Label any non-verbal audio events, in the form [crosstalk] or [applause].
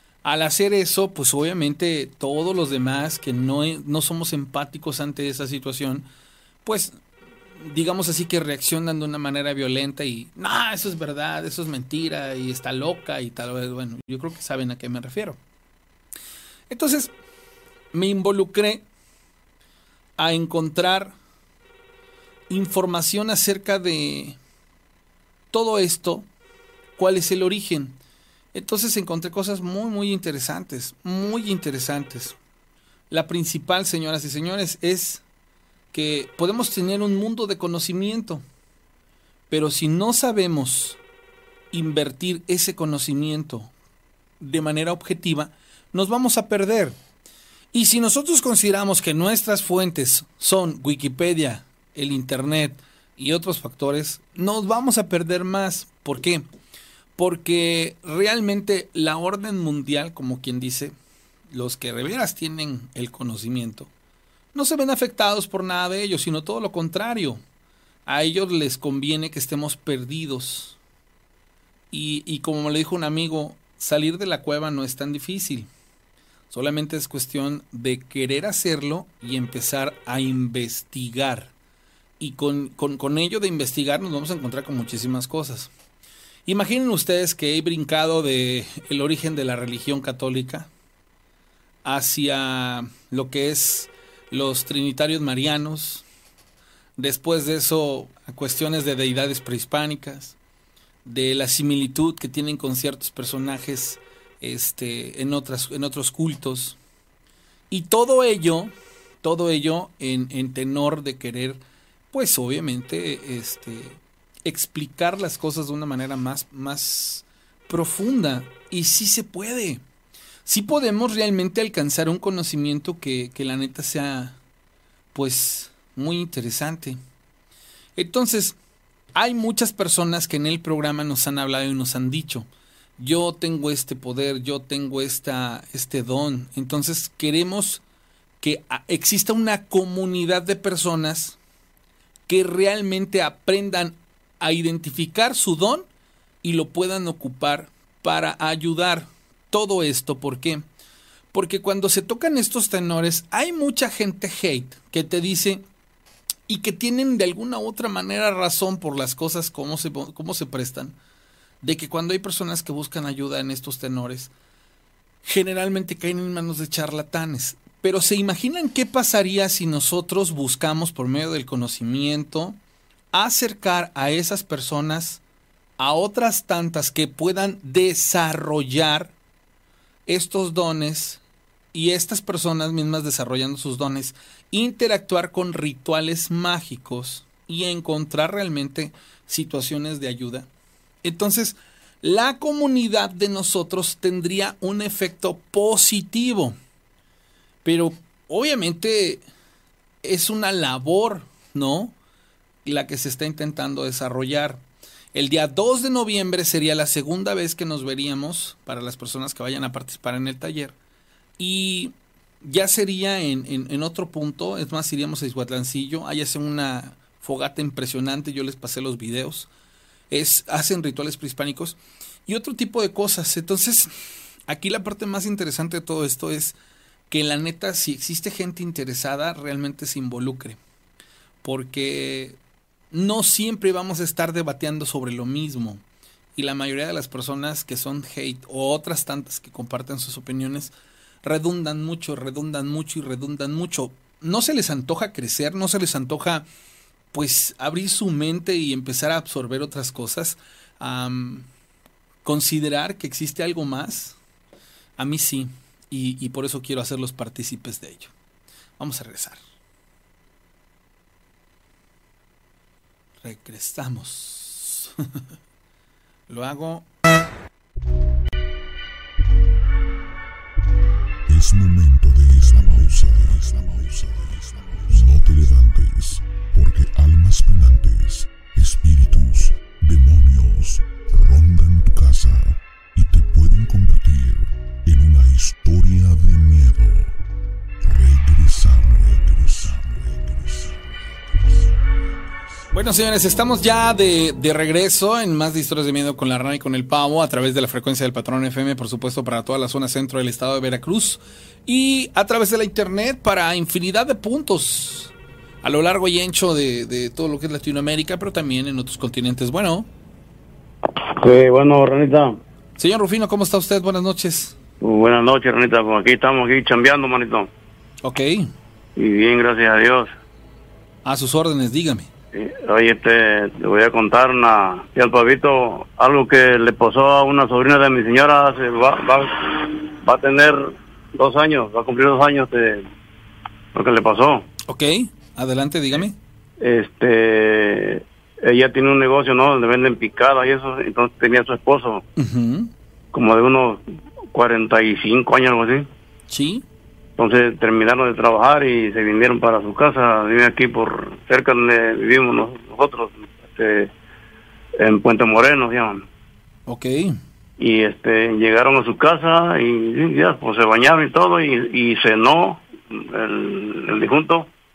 Al hacer eso, pues obviamente todos los demás que no, no somos empáticos ante esa situación, pues digamos así que reaccionan de una manera violenta y, no, eso es verdad, eso es mentira y está loca y tal vez, bueno, yo creo que saben a qué me refiero. Entonces, me involucré a encontrar información acerca de todo esto, cuál es el origen. Entonces encontré cosas muy, muy interesantes, muy interesantes. La principal, señoras y señores, es que podemos tener un mundo de conocimiento, pero si no sabemos invertir ese conocimiento de manera objetiva, nos vamos a perder. Y si nosotros consideramos que nuestras fuentes son Wikipedia, el Internet y otros factores, nos vamos a perder más. ¿Por qué? Porque realmente la orden mundial, como quien dice, los que de veras tienen el conocimiento, no se ven afectados por nada de ello, sino todo lo contrario. A ellos les conviene que estemos perdidos. Y, y como lo dijo un amigo, salir de la cueva no es tan difícil. Solamente es cuestión de querer hacerlo y empezar a investigar. Y con, con, ello de investigar nos vamos a encontrar con muchísimas cosas. Imaginen ustedes que he brincado de el origen de la religión católica hacia lo que es los trinitarios marianos, después de eso a cuestiones de deidades prehispánicas, de la similitud que tienen con ciertos personajes este, en, otras, en otros cultos. Y todo ello, todo ello en, en tenor de querer, pues obviamente, este, explicar las cosas de una manera más, más profunda. Y sí se puede. Sí podemos realmente alcanzar un conocimiento que, que la neta sea, pues, muy interesante. Entonces, hay muchas personas que en el programa nos han hablado y nos han dicho, yo tengo este poder, yo tengo esta, este don. Entonces queremos que exista una comunidad de personas que realmente aprendan a identificar su don y lo puedan ocupar para ayudar. Todo esto, ¿por qué? Porque cuando se tocan estos tenores, hay mucha gente hate que te dice, y que tienen de alguna u otra manera razón por las cosas como se, cómo se prestan, de que cuando hay personas que buscan ayuda en estos tenores, generalmente caen en manos de charlatanes. Pero se imaginan qué pasaría si nosotros buscamos por medio del conocimiento acercar a esas personas a otras tantas que puedan desarrollar estos dones y estas personas mismas desarrollando sus dones, interactuar con rituales mágicos y encontrar realmente situaciones de ayuda. Entonces, la comunidad de nosotros tendría un efecto positivo. Pero obviamente es una labor, ¿no? La que se está intentando desarrollar. El día 2 de noviembre sería la segunda vez que nos veríamos para las personas que vayan a participar en el taller. Y ya sería en, en, otro punto, es más, iríamos a Ishuatlancillo, ahí hacen una fogata impresionante, yo les pasé los videos, es, hacen rituales prehispánicos y otro tipo de cosas. Entonces, aquí la parte más interesante de todo esto es que la neta, si existe gente interesada, realmente se involucre. Porque no siempre vamos a estar debateando sobre lo mismo. Y la mayoría de las personas que son hate o otras tantas que comparten sus opiniones, redundan mucho, redundan mucho y redundan mucho. No se les antoja crecer, no se les antoja pues abrir su mente y empezar a absorber otras cosas. considerar que existe algo más. A mí sí, y, y por eso quiero hacerlos partícipes de ello. Vamos a regresar. Regresamos. [laughs] Lo hago Es momento de esta pausa. No te levantes, porque almas penantes, espíritus, demonios, rondan tu casa y te pueden historia de miedo. Regresamos, regresamos, regresamos. Bueno, señores, estamos ya de, de, regreso en más de historias de miedo con la rana y con el pavo a través de la frecuencia del patrón FM, por supuesto, para toda la zona centro del estado de Veracruz y a través de la internet para infinidad de puntos a lo largo y ancho de, de todo lo que es Latinoamérica, pero también en otros continentes. Bueno. Sí, bueno, Ranita. Señor Rufino, ¿cómo está usted? Buenas noches. Buenas noches, Ranita. Pues aquí estamos aquí chambeando, manito. Ok. Y bien, gracias a Dios. A sus órdenes, dígame. Oye, te, te, voy a contar una, y al pavito algo que le pasó a una sobrina de mi señora, hace, va, va, va a tener dos años, va a cumplir dos años de lo que le pasó. Ok, adelante, dígame. Este, ella tiene un negocio, ¿no? Donde venden picada y eso, entonces tenía su esposo, como de unos 45 años, algo así. Sí. Entonces terminaron de trabajar y se vinieron para su casa, viven aquí por cerca donde vivimos nosotros, este, en Puente Moreno, se llaman. Ok. Y este, llegaron a su casa y ya, pues se bañaron y todo y, y cenó el, el difunto